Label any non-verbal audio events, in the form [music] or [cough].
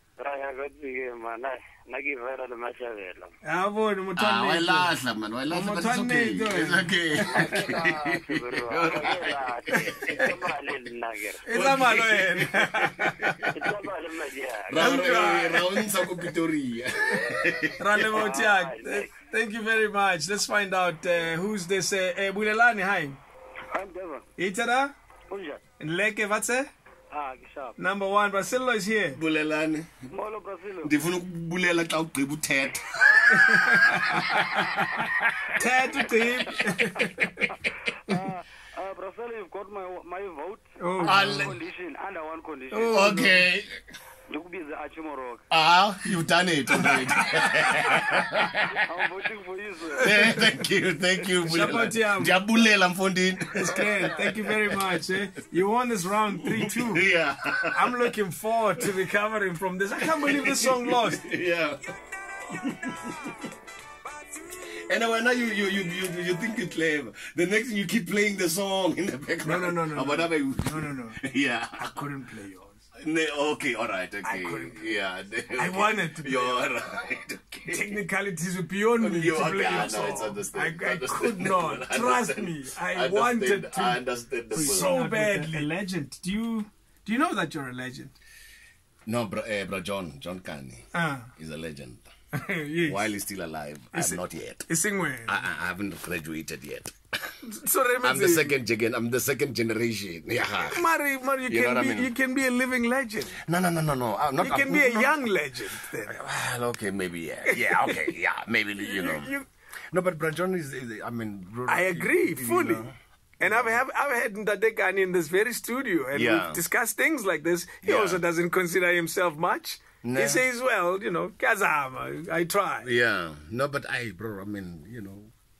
ra ya go tsige mana. Na ki vera le mashavela. I vote Ah, Mutani. wayilahla man wayilahla but it's okay it's okay It's yena. raunsa ku Pretoria Rale Thank you very much. Let's find out uh, who's this. Uh, uh, Bulelani, hi. Itara? Leke Vatse? Number one, Brasilo is here. bulelani ndifuna ukubulela xa ugqiba uthetha Ted to him. Brasel, you've got my my vote. Oh. Ale- Condition under one condition. Oh, okay Lokubiza Archie Moroka. ah you've done it already I'm voting for you, sir. Eh, thank you thank you Bulelani. Shabbat yam. ndiyabulela mfondini It's great. Thank you very much. Eh? You won this round 3 2. [laughs] yeah I'm looking forward to recovering from this. I can't believe this song lost. yeah And when now you, you you you you think you're clever. The next thing you keep playing the song in the background. No, no, no, no, Or whatever you- No, no, no. [laughs] Yeah. I couldn't play yours. Ne- Okay, all right, okay. couldn't. Yeah. [laughs] I wanted to play You're all right. Okay. Technicalities were beyond me You to are- play ah, your no, song. it's I, understandable. I could not. [laughs] Trust me. I wanted to I understand the so point. badly. A legend. Do you do you know that you're a legend? No, bro, eh, bro, John, John Kani Ah, is a legend. Yes. While he's still alive, Is I'm it- not yet. I, I haven't graduated yet. [laughs] So I'm the second gen. I'm the second generation. [laughs] Yeah. Mari, Mari, you, You can what I be mean? you can be a living legend. No, no, no, no, no. Uh, not, You can be a young legend. Then. [laughs] Well, okay, maybe yeah, yeah, okay, yeah, maybe you know. You- No, but Brad John is, is I mean, I agree fully. know. And I've have, I've had Ndadekani in this very studio, and Yeah. we've discussed things like this. He Yeah. also doesn't consider himself much. Nah. He says, "Well, you know, Kazama, I try." Yeah, no, but I, bro, I mean, you know,